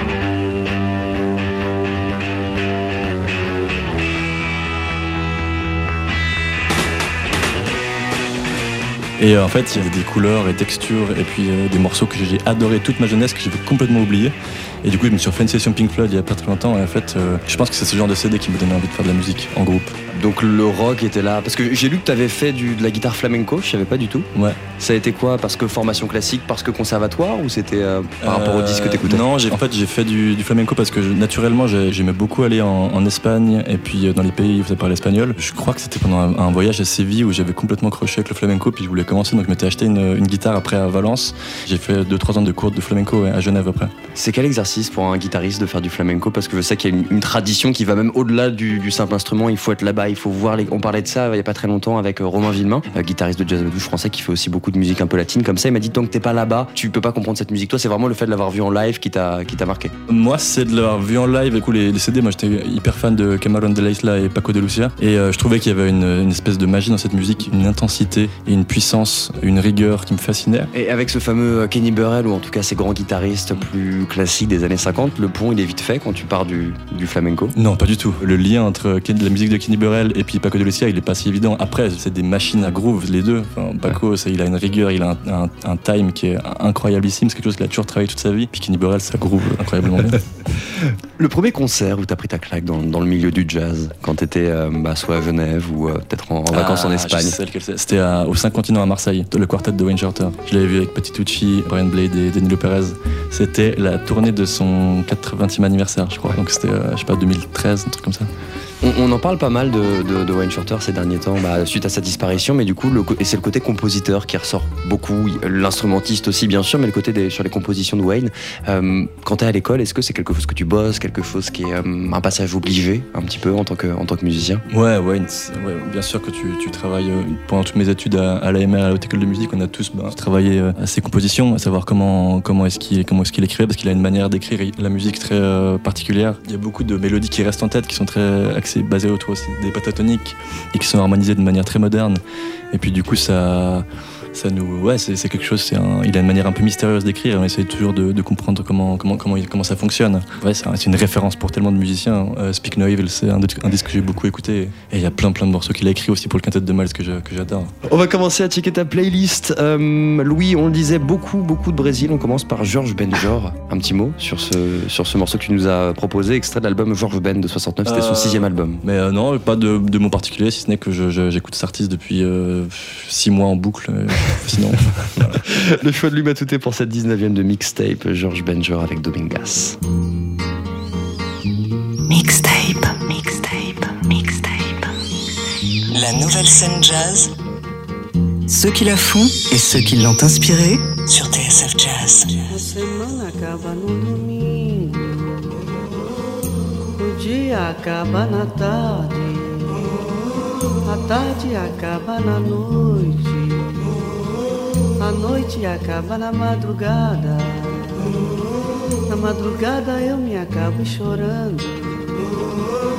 Et euh, en fait, il y avait des couleurs et textures et puis euh, des morceaux que j'ai adoré toute ma jeunesse que j'avais complètement oublié. Et du coup, je me suis refait une session Pink Floyd il y a pas très longtemps. Et en fait, euh, je pense que c'est ce genre de CD qui me donnait envie de faire de la musique en groupe. Donc le rock était là. Parce que j'ai lu que t'avais fait du, de la guitare flamenco, je savais pas du tout. Ouais. Ça a été quoi? Parce que formation classique, parce que conservatoire ou c'était euh, par rapport au disque que Euh, t'écoutais? Non, j'ai- en fait, j'ai fait du, du flamenco parce que je- naturellement, j'ai- j'aimais beaucoup aller en, en Espagne et puis euh, dans les pays où ça parle espagnol. Je crois que c'était pendant un, un voyage à Séville où j'avais complètement croché avec le flamenco puis je voulais commencer. Donc, je m'étais acheté une, une guitare après à Valence. J'ai fait 2-3 ans de cours de flamenco ouais, à Genève après. C'est quel exercice pour un guitariste de faire du flamenco? Parce que je sais qu'il y a une, une tradition qui va même au-delà du, du simple instrument. Il faut être là-bas, il faut voir les. On parlait de ça il y a pas très longtemps avec euh, Romain Villemain, euh, guitariste de jazz douche français qui fait aussi beaucoup de musique un peu latine. Comme ça, il m'a dit tant que t'es pas là-bas, tu peux pas comprendre cette musique. Toi, c'est vraiment le fait de l'avoir vu en live qui t'a qui t'a marqué. Moi, c'est de l'avoir vu en live coup, les, les CD. Moi, j'étais hyper fan de Cameron de la Isla et Paco de Lucia. Et euh, je trouvais qu'il y avait une, une espèce de magie dans cette musique, une intensité et une puissance, une rigueur qui me fascinait. Et avec ce fameux Kenny Burrell ou en tout cas ces grands guitaristes plus classiques des années 50, le pont il est vite fait quand tu pars du, du flamenco? Non, pas du tout. Le lien entre la musique de Kenny Burrell et puis Paco de Lucia, il est pas si évident. Après, c'est des machines à groove, les deux. Enfin, Paco, ça, il a une rigueur, il a un, un- un time qui est incroyablissime. C'est quelque chose qu'il a toujours travaillé toute sa vie. Puis Kenny Burrell, ça groove incroyablement bien. Le premier concert où t'as pris ta claque dans, dans le milieu du jazz, quand t'étais euh, bah, soit à Genève ou euh, peut-être en, en vacances en Ah, Espagne. C'était au 5 continents à Marseille, le quartet de Wayne Shorter. Je l'avais vu avec Petit Tucci, Brian Blade et Danilo Perez. C'était la tournée de son 80e anniversaire, je crois. Donc c'était, euh, je sais pas, 2013, un truc comme ça. On, en parle pas mal de, Wayne Shorter ces derniers temps, bah, suite à sa disparition, mais du coup, c'est le côté compositeur qui ressort beaucoup, l'instrumentiste aussi bien sûr, mais le côté sur les compositions de Wayne. Euh, quand t'es à l'école, est-ce que c'est quelque chose que tu bosses, quelque chose qui est euh, un passage obligé un petit peu en tant que, en tant que musicien? Ouais, Wayne, bien sûr que tu, tu travailles euh, pendant toutes mes études à, à l'AMR, à la Haute École de Musique, on a tous bah, travaillé à ses compositions, à savoir comment, comment est-ce qu'il comment qu'il écrivait, parce qu'il a une manière d'écrire la musique très particulière. Il y a beaucoup de mélodies qui restent en tête, qui sont très axées, basées autour aussi des pentatoniques et qui sont harmonisées de manière très moderne. Et puis du coup, ça, ça nous, ouais, c'est quelque chose. C'est un, il a une manière un peu mystérieuse d'écrire. On essaie toujours de, de comprendre comment, comment, comment, il- comment ça fonctionne. Ouais, c'est un- c'est une référence pour tellement de musiciens. Euh, Speak No Evil, c'est un, disque que j'ai beaucoup écouté. Et il y a plein plein de morceaux qu'il a écrit aussi pour le quintet de Miles que j'adore. On va commencer à checker ta playlist. Euh, Louis, on le disait, beaucoup, beaucoup de Brésil. On commence par Georges Benjor. Un petit mot sur ce, sur ce morceau que tu nous as proposé, extrait de l'album Georges Ben de 69. C'était son Euh, sixième album. Mais euh, non, pas de, de mot particulier, si ce n'est que j'écoute cet artiste depuis six mois en boucle. Sinon, Le choix de lui Matouté pour cette 19e de mixtape, Georges Benjor avec Domingas. Mixtape, mixtape, mixtape. La nouvelle scène jazz. Ceux qui la font et ceux qui l'ont inspirée sur TSF Jazz. A semana acaba no domingo, o dia acaba na tarde, a tarde acaba na noite, a noite acaba na madrugada, na madrugada eu me acabo chorando,